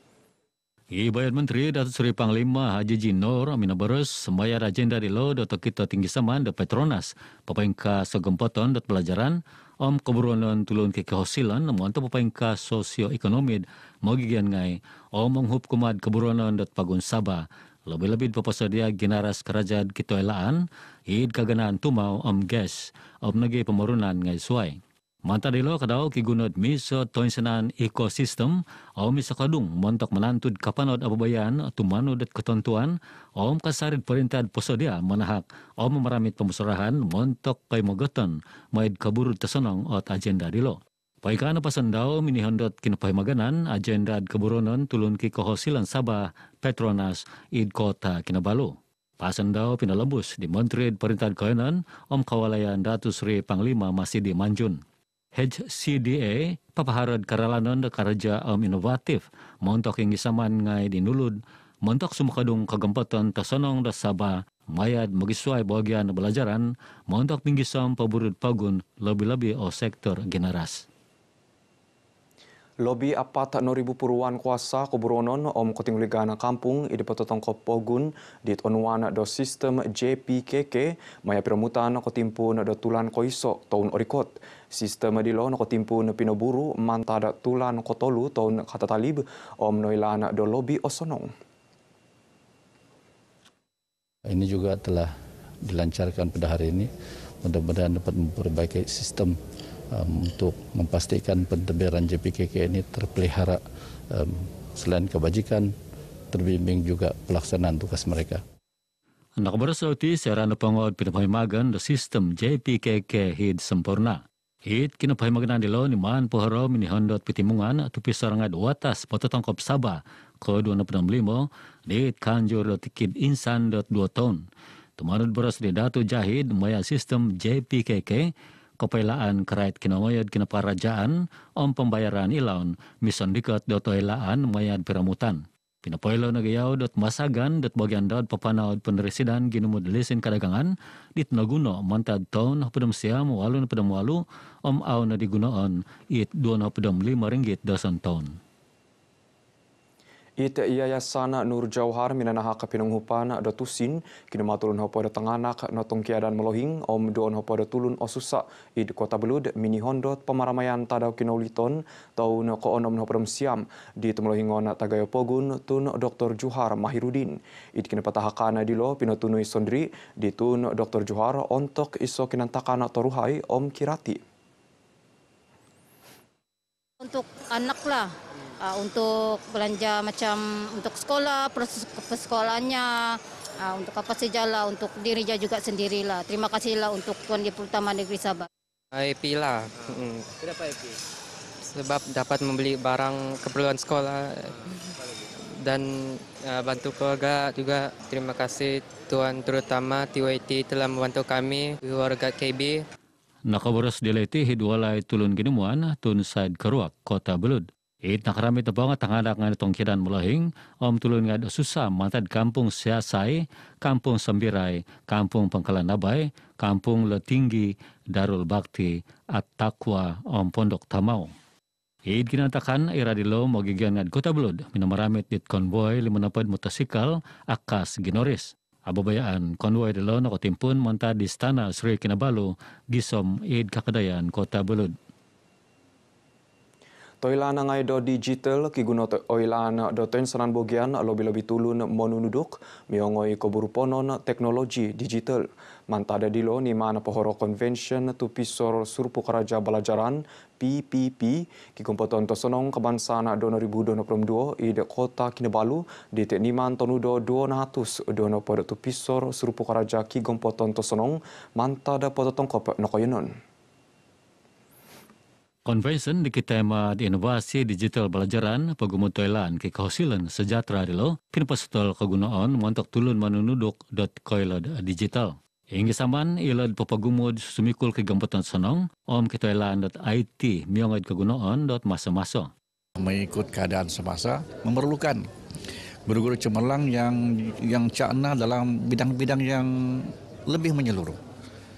Ibayat Menteri Datuk Seri Panglima Haji Jinor Amina Barus sembayar agenda di lo Datuk Kita Tinggi Saman de Petronas pepengka segempatan dat pelajaran om keburuan tulun ke kehosilan namun untuk pepengka sosioekonomi magigian ngai om menghup kumad keburuan dat pagun Sabah lebih-lebih pepasadia generas kerajaan kita elaan id kaganaan tumau om gas om nagi pemerunan ngai suai. Manta dilo kadau ki gunot miso toinsenan ekosistem au miso kadung montok menantud kapanod ababayan tu manud dat ketentuan om kasarit perintah posodia manahak om meramit pemusarahan montok kai mogoton maid kabur tesenong ot agenda dilo. Paikana pasandau mini hondot kinapai maganan agenda keburonon tulun ki kohosilan Sabah Petronas id kota Kinabalu. Pasandau pinalembus di Menteri Perintah Kawanan Om Kawalayan Datu Sri Panglima masih di Manjun. HCDA papaharad karalanon da karaja um, inovatif montok yang gisaman ngai dinulud montok sumakadung kagempatan tasonong da saba mayad magisuai bagian belajaran montok tinggi som paburud pagun lebih-lebih o sektor generas. Lobi apat noribu puruan kuasa keburonon om koting ligana kampung ide pototong kopogun di onuan do sistem JPKK maya piramutan ko timpun do tulan ko iso tahun orikot. Sistem di lo ko timpun pinoburu manta da tulan ko tolu tahun kata talib om noilan do lobi osonong. Ini juga telah dilancarkan pada hari ini. Mudah-mudahan dapat memperbaiki sistem um, untuk memastikan pentadbiran JPKK ini terpelihara um, selain kebajikan terbimbing juga pelaksanaan tugas mereka. Anak bersauti secara pengawal pinapay magan do sistem JPKK hid sempurna. Hid kinapay magan di lo ni man poharo mini hondot pitimungan tupi sorangad watas pototongkop saba ko 265 di kanjur tikid insan dot 2 ton. Tumanod beras di datu jahid maya sistem JPKK kepailaan kerait kinamayad kina parajaan om pembayaran ilaun mison dikat dot ilaan mayad piramutan. Pinapoilo na gayaw dot masagan dot bagian dot papanaod penresidan ginumod lisin kadagangan dit naguno mantad taon na padam siyam walo na padam om aw na digunoon it dua na lima ringgit dosan taon. Ita yayasan Nur Jauhar minanaha ka pinunghupan da tusin kini matulun hopo da tenganak no tongkiadan melohing om doon hopo da tulun osusa id kota belud mini hondot pemaramaian tadau kinauliton tau no ko onom hopo siam di temelohingon tagayo pogun tun Dr. Juhar Mahirudin id kini patahakana dilo pinotunui sondri di tun Dr. Juhar ontok iso kinantakana toruhai om kirati. Untuk anak lah, uh, untuk belanja macam untuk sekolah, persekolahannya, uh, untuk apa sajalah, untuk diri juga sendirilah. Terima kasihlah untuk Tuan Di Pertama Negeri Sabah. happy lah. Hmm. Kenapa happy? Sebab dapat membeli barang keperluan sekolah dan uh, bantu keluarga juga. Terima kasih Tuan terutama TYT telah membantu kami, keluarga KB. Nakabaras dileti hidwalai tulun ginemuan tun said keruak kota Belud. It nakarami tabang at tanganak nga itong kidan mulahing om tulun nga susah matad kampung Siasay, kampung Sambiray, kampung Pangkalanabay, kampung Latinggi, Darul Bakti at Takwa om Pondok Tamaw. It kinatakan iradilo magigyan nga kota Belud minamaramit dit konvoy limanapad motosikal akas ginoris ababayaan konvoy dilo na kotimpun monta di Stana Sri Kinabalu gisom id kakadayan kota Belud. Toilana ngai do digital ki guno oilana do tensanan bogian lobi-lobi tulun monunuduk miongoi koburuponon teknologi digital. Mantada dilo ni mana pohoro convention tu pisor surpu karaja balajaran PPP ki kumputon to sonong kebangsaan do 2022 i de kota Kinabalu di te niman tonudo 200 dono pada tu pisor surpu karaja ki kumputon to sonong mantada pototong kop nokoyenon. Convention di tema di inovasi digital belajaran pagumut Thailand ke kehasilan sejahtera di lo pinapasutol kegunaan untuk tulun manunuduk dot koilad digital. Hingga saman ilad papagumud sumikul ke gamputan sonong om ke dot IT miongad kegunaan dot masa-masa. Mengikut keadaan semasa memerlukan guru-guru cemerlang yang yang cakna dalam bidang-bidang yang lebih menyeluruh.